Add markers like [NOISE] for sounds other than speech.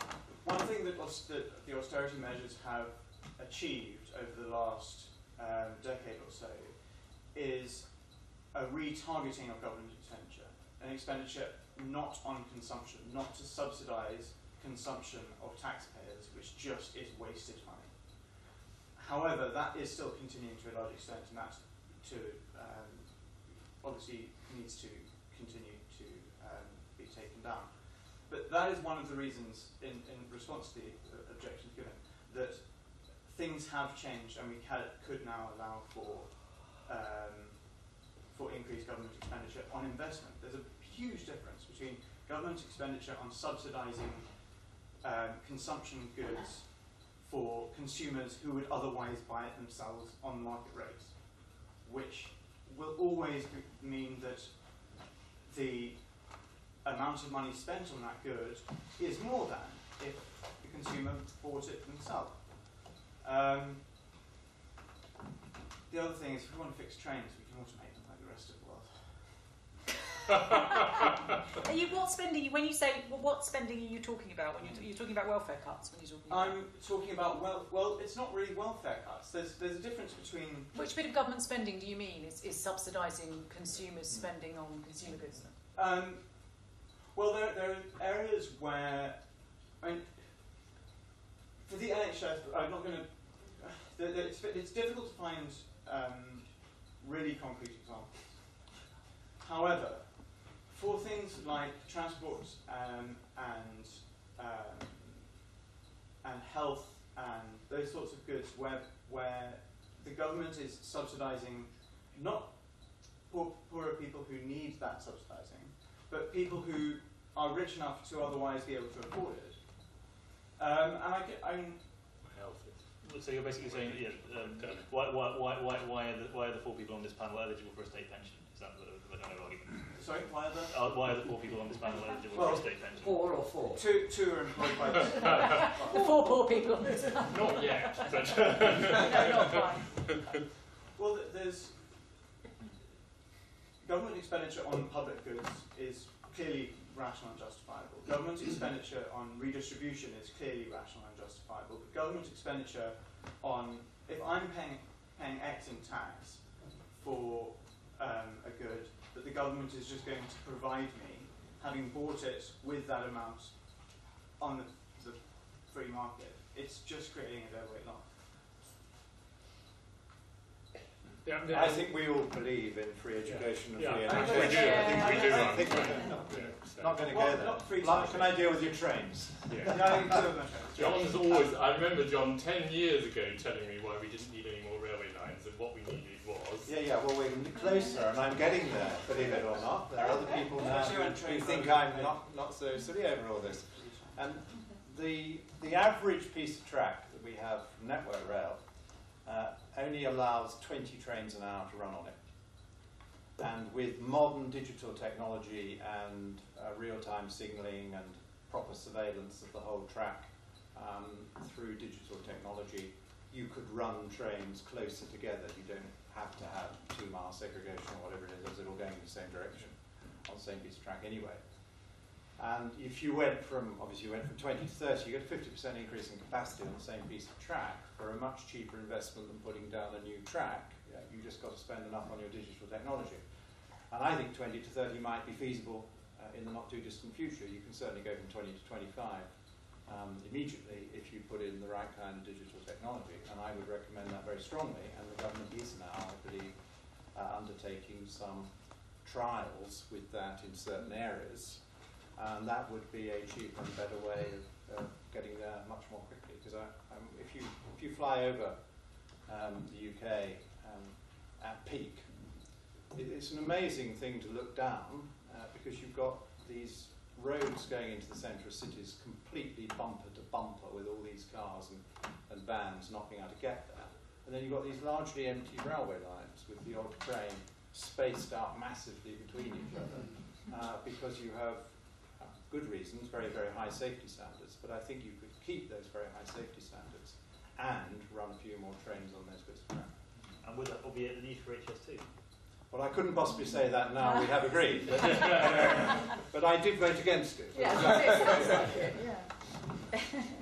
one thing that, that the austerity measures have achieved over the last um, decade or so is a retargeting of government expenditure, an expenditure not on consumption, not to subsidise consumption of taxpayers, which just is wasted money. However, that is still continuing to a large extent, and that to um, obviously needs to continue to um, be taken down. But that is one of the reasons, in, in response to the uh, objections given, that things have changed, and we could now allow for um, for increased government expenditure on investment. There's a huge difference between government expenditure on subsidising um, consumption goods for consumers who would otherwise buy it themselves on market rates, which will always mean that the amount of money spent on that good is more than if the consumer bought it themselves. Um, the other thing is, if we want to fix trains, we can automate them like the rest of the world. Are you what spending? When you say well, what spending are you talking about? When you're, you're talking about welfare cuts? When you're talking about I'm talking about well, well, it's not really welfare cuts. There's there's a difference between which bit of government spending do you mean is, is subsidising consumers' spending on consumer goods? um, well, there there are areas where I mean, for the NHS, I'm not going to. It's, it's difficult to find um, really concrete examples. However, for things like transport um, and um, and health and those sorts of goods, where where the government is subsidising not poor, poorer people who need that subsidising, but people who are rich enough to otherwise be able to afford it. Um, and I, I mean, So you're basically saying, yeah, um, why, why, why, why, why, are the, why are the four people on this panel eligible for a state pension? Is that the, the of argument? Sorry, why are the Uh, why are the four people on this panel eligible Well, for a state pension? Four or four? two, two are employed by the [LAUGHS] The four poor people on this. Not yet, [LAUGHS] but [LAUGHS] no, not quite. Well, there's government expenditure on public goods is clearly rational and justifiable. Government expenditure on redistribution is clearly rational and justifiable. But government expenditure on if I'm paying paying X in tax for um, a good that the government is just going to provide me, having bought it with that amount on the, the free market, it's just creating a dead weight loss. yeah, yeah, I think we all believe in free education and Yeah. free I education. think we. I think we we do. do. I think we're not, yeah, not going to Well, go there. not free Like, can I deal with your trains? yeah. Yeah, I do have a John's always. I remember John ten years ago telling me why we didn't need any more Yeah, yeah, well, we're closer, and I'm getting there, believe it or not. There are other people now who, on who trains, think I'm not, not so silly over all this. And the, the average piece of track that we have from Network Rail uh, only allows 20 trains an hour to run on it. And with modern digital technology and uh, real-time signalling and proper surveillance of the whole track um, through digital technology, you could run trains closer together. You don't have to have two-mile segregation or whatever it is, as they're all going in the same direction on the same piece of track anyway. And if you went from, obviously you went from 20 to 30, you get a 50% increase in capacity on the same piece of track for a much cheaper investment than putting down a new track. Yeah, you just got to spend enough on your digital technology. And I think 20 to 30 might be feasible uh, in the not too distant future. You can certainly go from 20 to 25 um, immediately if you put in the right kind of digital technology. And I would recommend that very strongly. And the government is now, I believe, uh, undertaking some trials with that in certain areas. And that would be a cheaper and better way of uh, getting there much more quickly. Because um, if, you, if you fly over um, the UK um, at peak, it, it's an amazing thing to look down uh, because you've got these roads going into the centre of cities completely bumper to bumper with all these cars and, and vans being able to get there. And then you've got these largely empty railway lines with the odd train spaced out massively between each other uh, because you have uh, good reasons, very, very high safety standards. But I think you could keep those very high safety standards and run a few more trains on those bits of ground. And would that obviate the need for HS2? Well, I couldn't possibly say that now we have agreed, but, [LAUGHS] but I did vote against it. Yeah, it [LAUGHS] sounds like it, yeah.